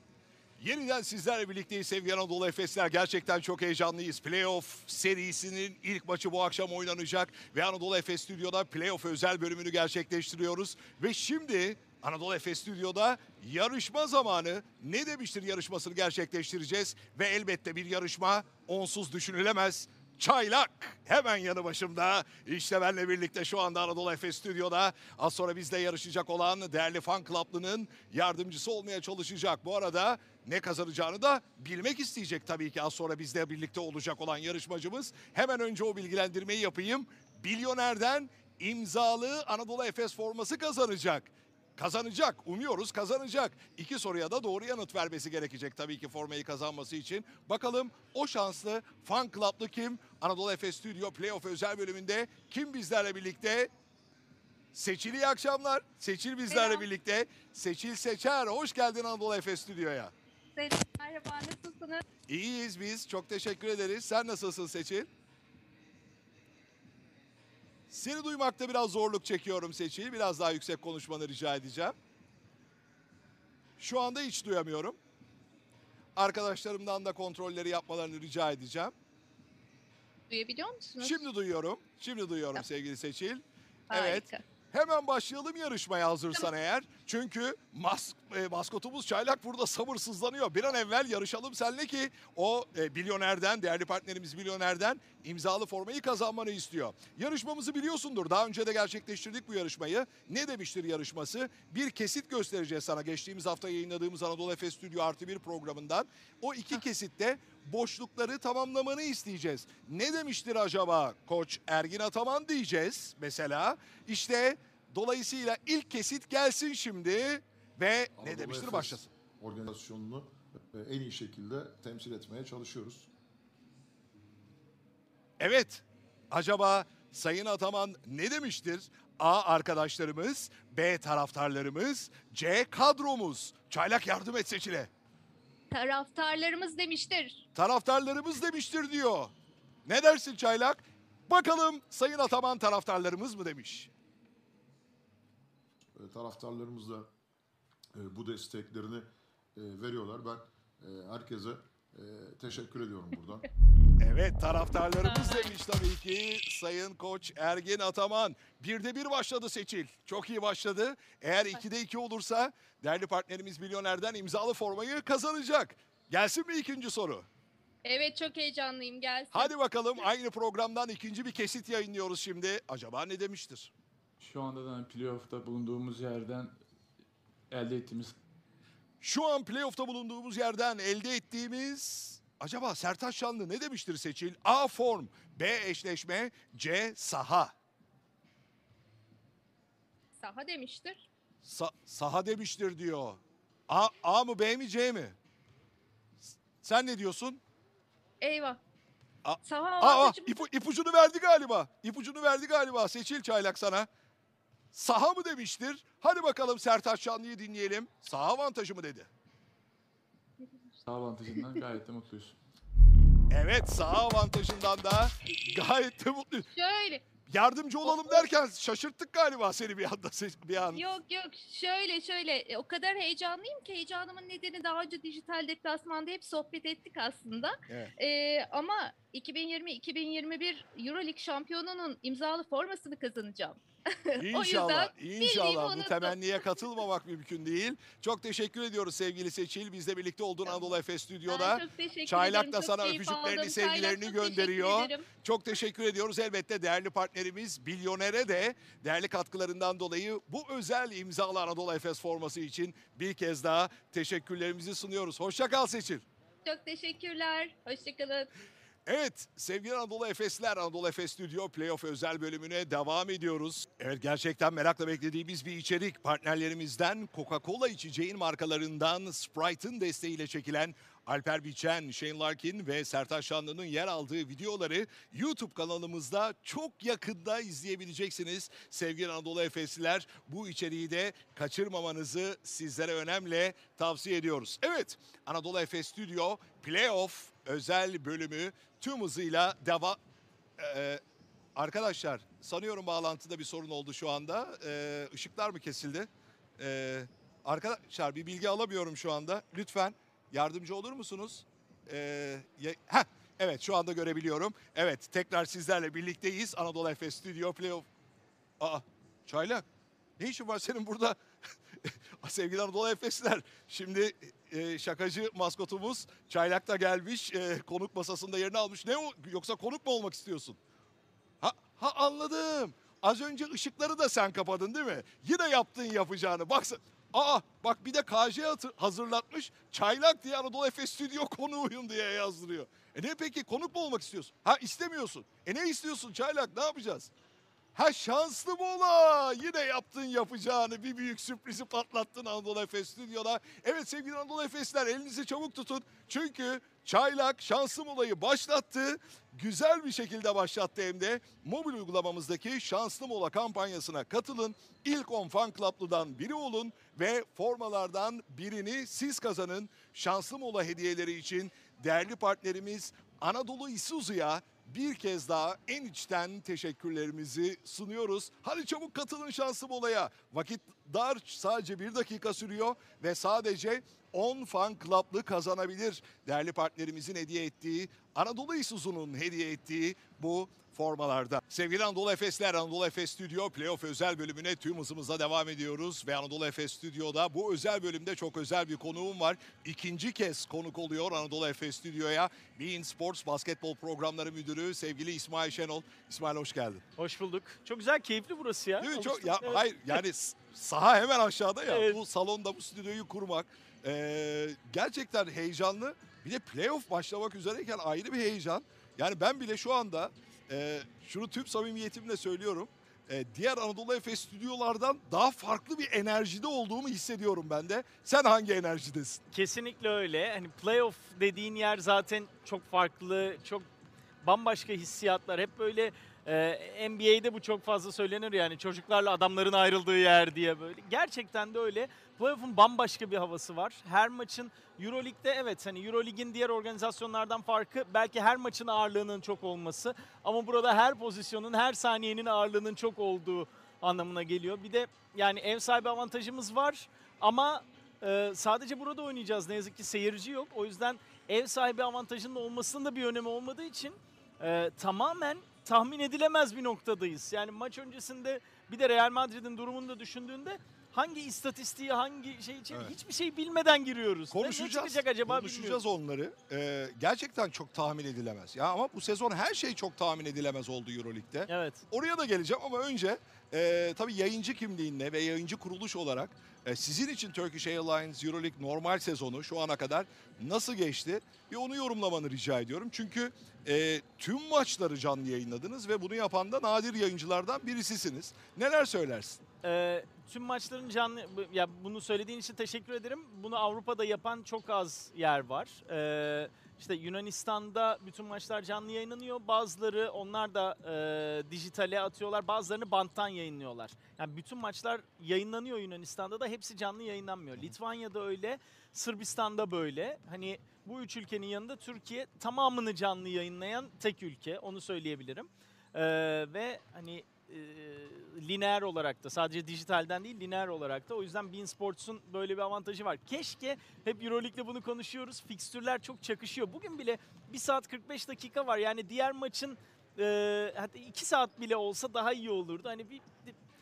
Yeniden sizlerle birlikteyiz sevgili Anadolu Efesler. Gerçekten çok heyecanlıyız. Playoff serisinin ilk maçı bu akşam oynanacak. Ve Anadolu Efes Stüdyo'da playoff özel bölümünü gerçekleştiriyoruz. Ve şimdi Anadolu Efes Stüdyo'da yarışma zamanı ne demiştir yarışmasını gerçekleştireceğiz. Ve elbette bir yarışma onsuz düşünülemez. Çaylak hemen yanı başımda. İşte benle birlikte şu anda Anadolu Efes Stüdyo'da az sonra bizle yarışacak olan değerli fan club'lının yardımcısı olmaya çalışacak. Bu arada ne kazanacağını da bilmek isteyecek tabii ki az sonra bizle birlikte olacak olan yarışmacımız. Hemen önce o bilgilendirmeyi yapayım. Bilyoner'den imzalı Anadolu Efes forması kazanacak. Kazanacak. Umuyoruz kazanacak. İki soruya da doğru yanıt vermesi gerekecek tabii ki formayı kazanması için. Bakalım o şanslı fan club'lı kim? Anadolu Efes Stüdyo Playoff özel bölümünde kim bizlerle birlikte? Seçil iyi akşamlar. Seçil bizlerle Selam. birlikte. Seçil Seçer. Hoş geldin Anadolu Efes Stüdyo'ya. Selam, merhaba, nasılsınız? İyiyiz biz. Çok teşekkür ederiz. Sen nasılsın Seçil? Seni duymakta biraz zorluk çekiyorum Seçil. Biraz daha yüksek konuşmanı rica edeceğim. Şu anda hiç duyamıyorum. Arkadaşlarımdan da kontrolleri yapmalarını rica edeceğim. Duyabiliyor musunuz? Şimdi duyuyorum. Şimdi duyuyorum Tamam. sevgili Seçil. Evet. Harika. Hemen başlayalım yarışmaya hazırsan eğer. Çünkü mas, e, maskotumuz Çaylak burada sabırsızlanıyor. Bir an evvel yarışalım seninle ki o e, milyonerden, değerli partnerimiz milyonerden imzalı formayı kazanmanı istiyor. Yarışmamızı biliyorsundur. Daha önce de gerçekleştirdik bu yarışmayı. Ne demiştir yarışması? Bir kesit göstereceğiz sana geçtiğimiz hafta yayınladığımız Anadolu Efes Stüdyo Artı Bir programından. O iki kesitte boşlukları tamamlamanı isteyeceğiz. Ne demiştir acaba koç Ergin Ataman diyeceğiz mesela. İşte dolayısıyla ilk kesit gelsin şimdi ve ne Anadolu demiştir Efes başlasın. Organizasyonunu e, en iyi şekilde temsil etmeye çalışıyoruz. Evet acaba Sayın Ataman ne demiştir? A arkadaşlarımız, B taraftarlarımız, C kadromuz. Çaylak yardım et seçile. Taraftarlarımız demiştir. Taraftarlarımız demiştir diyor. Ne dersin Çaylak? Bakalım Sayın Ataman taraftarlarımız mı demiş? E, Taraftarlarımız da e, bu desteklerini e, veriyorlar. Ben herkese teşekkür ediyorum buradan. Evet taraftarlarımız demiş tabii ki Sayın Koç Ergin Ataman. Birde bir başladı Seçil. Çok iyi başladı. Eğer ikide iki olursa değerli partnerimiz Milyoner'den imzalı formayı kazanacak. Gelsin mi ikinci soru? Evet çok heyecanlıyım gelsin. Hadi bakalım aynı programdan ikinci bir kesit yayınlıyoruz şimdi. Acaba ne demiştir? Şu anda da playoff'ta bulunduğumuz yerden elde ettiğimiz Şu an playoff'ta bulunduğumuz yerden elde ettiğimiz acaba Sertaç Şanlı ne demiştir Seçil? A form, B eşleşme, C saha. Saha demiştir. Sa- saha demiştir diyor. A, A mı B mi C mi? S- Sen ne diyorsun? Eyvah. A- Saha Aa, aa, ipu- ipucunu verdi galiba. İpucunu verdi galiba. Seçil Çaylak sana. Saha mı demiştir? Hadi bakalım Sertaç Şanlı'yı dinleyelim. Saha avantajı mı dedi? sağ avantajından gayet de mutluyuz. Evet saha avantajından da gayet de mutluyuz. Şöyle. Yardımcı olalım derken şaşırttık galiba seni bir anda bir an. Yok yok şöyle şöyle E, o kadar heyecanlıyım ki heyecanımın nedeni daha önce dijital deplasmanda hep sohbet ettik aslında. Evet. Ee, ama 2020-2021 Euroleague şampiyonunun imzalı formasını kazanacağım. İnşallah, inşallah bu temenniye katılmamak mümkün değil. Çok teşekkür ediyoruz sevgili Seçil. Bizle birlikte olduğun Anadolu Efes Stüdyo'da. çok Çaylak ederim. da çok sana keyif öpücüklerini, sevgilerini Çaylak, çok gönderiyor. teşekkür. Çok teşekkür ediyoruz. Elbette değerli partnerimiz Bilyoner'e de değerli katkılarından dolayı bu özel imzalı Anadolu Efes forması için bir kez daha teşekkürlerimizi sunuyoruz. Hoşça kal Seçil. Çok teşekkürler. Hoşçakalın. Evet sevgili Anadolu Efesler Anadolu Efes Stüdyo Playoff özel bölümüne devam ediyoruz. Evet gerçekten merakla beklediğimiz bir içerik partnerlerimizden Coca-Cola içeceğin markalarından Sprite'ın desteğiyle çekilen Alper Biçen, Shane Larkin ve Sertaç Şanlı'nın yer aldığı videoları YouTube kanalımızda çok yakında izleyebileceksiniz. Sevgili Anadolu Efesliler bu içeriği de kaçırmamanızı sizlere önemli tavsiye ediyoruz. Evet Anadolu Efes Stüdyo Playoff özel bölümü tüm hızıyla devam... Ee, arkadaşlar sanıyorum bağlantıda bir sorun oldu şu anda. Ee, ışıklar mı kesildi? Ee, arkadaşlar bir bilgi alamıyorum şu anda. Lütfen yardımcı olur musunuz? Ee, heh, evet şu anda görebiliyorum. Evet tekrar sizlerle birlikteyiz. Anadolu Efes Stüdyo Playoff... Aa Çaylak ne işin var senin burada? Sevgili Anadolu Efesler şimdi e, şakacı maskotumuz Çaylak da gelmiş e, konuk masasında yerini almış. Ne o yoksa konuk mu olmak istiyorsun? Ha, ha anladım. Az önce ışıkları da sen kapadın değil mi? Yine yaptığın yapacağını. Baksana. Aa bak bir de KJ hazırlatmış. Çaylak diye Anadolu Efes stüdyo konuğuyum diye yazdırıyor. E ne peki konuk mu olmak istiyorsun? Ha istemiyorsun. E ne istiyorsun Çaylak ne yapacağız? Ha şanslı mola. Yine yaptın yapacağını. Bir büyük sürprizi patlattın Anadolu Efes stüdyoda. Evet sevgili Anadolu Efesler elinizi çabuk tutun. Çünkü Çaylak şanslı molayı başlattı. Güzel bir şekilde başlattı hem de. Mobil uygulamamızdaki şanslı mola kampanyasına katılın. İlk 10 fan club'lıdan biri olun ve formalardan birini siz kazanın. Şanslı mola hediyeleri için değerli partnerimiz Anadolu Isuzu'ya bir kez daha en içten teşekkürlerimizi sunuyoruz. Hadi çabuk katılın şanslı molaya. Vakit dar sadece bir dakika sürüyor ve sadece 10 fan club'lı kazanabilir. Değerli partnerimizin hediye ettiği, Anadolu Isuzu'nun hediye ettiği bu formalarda. Sevgili Anadolu Efesler, Anadolu Efes Stüdyo Playoff özel bölümüne tüm hızımızla devam ediyoruz. Ve Anadolu Efes Stüdyo'da bu özel bölümde çok özel bir konuğum var. İkinci kez konuk oluyor Anadolu Efes Stüdyo'ya. Bein Sports Basketbol Programları Müdürü sevgili İsmail Şenol. İsmail hoş geldin. Hoş bulduk. Çok güzel, keyifli burası ya. Değil mi? Çok, ya, evet. Hayır yani saha hemen aşağıda ya. Evet. Bu salonda bu stüdyoyu kurmak ee, gerçekten heyecanlı. Bir de playoff başlamak üzereyken ayrı bir heyecan. Yani ben bile şu anda e, şunu tüm samimiyetimle söylüyorum. E, diğer Anadolu Efes stüdyolardan daha farklı bir enerjide olduğumu hissediyorum ben de. Sen hangi enerjidesin? Kesinlikle öyle. Hani playoff dediğin yer zaten çok farklı, çok bambaşka hissiyatlar. Hep böyle e, NBA'de bu çok fazla söylenir yani çocuklarla adamların ayrıldığı yer diye böyle. Gerçekten de öyle. Playoff'un bambaşka bir havası var. Her maçın Euroleague'de evet hani Euroleague'in diğer organizasyonlardan farkı belki her maçın ağırlığının çok olması ama burada her pozisyonun, her saniyenin ağırlığının çok olduğu anlamına geliyor. Bir de yani ev sahibi avantajımız var ama e, sadece burada oynayacağız. Ne yazık ki seyirci yok. O yüzden ev sahibi avantajının olmasının da bir önemi olmadığı için e, tamamen tahmin edilemez bir noktadayız. Yani maç öncesinde bir de Real Madrid'in durumunu da düşündüğünde hangi istatistiği hangi şey için Evet. hiçbir şey bilmeden giriyoruz. Ve ne Konuşacağız. çıkacak acaba konuşacağız onları. Ee, gerçekten çok tahmin edilemez. Ya ama bu sezon her şey çok tahmin edilemez oldu EuroLeague'de. Evet. Oraya da geleceğim ama önce e, tabii yayıncı kimliğinle ve yayıncı kuruluş olarak e, sizin için Turkish Airlines Euroleague normal sezonu şu ana kadar nasıl geçti? Bir onu yorumlamanı rica ediyorum. Çünkü e, tüm maçları canlı yayınladınız ve bunu yapan da nadir yayıncılardan birisisiniz. Neler söylersin? Ee, tüm maçların canlı ya bunu söylediğin için teşekkür ederim. Bunu Avrupa'da yapan çok az yer var. Ee, işte Yunanistan'da bütün maçlar canlı yayınlanıyor. Bazıları onlar da e, dijitale atıyorlar. Bazılarını banttan yayınlıyorlar. Yani bütün maçlar yayınlanıyor Yunanistan'da da hepsi canlı yayınlanmıyor. Litvanya'da öyle, Sırbistan'da böyle. Hani bu üç ülkenin yanında Türkiye tamamını canlı yayınlayan tek ülke. Onu söyleyebilirim. Ee, ve hani e, lineer olarak da sadece dijitalden değil lineer olarak da o yüzden Bein Sports'un böyle bir avantajı var. Keşke hep Euroleague'le bunu konuşuyoruz. Fikstürler çok çakışıyor. Bugün bile 1 saat 45 dakika var. Yani diğer maçın e, hatta 2 saat bile olsa daha iyi olurdu. Hani bir,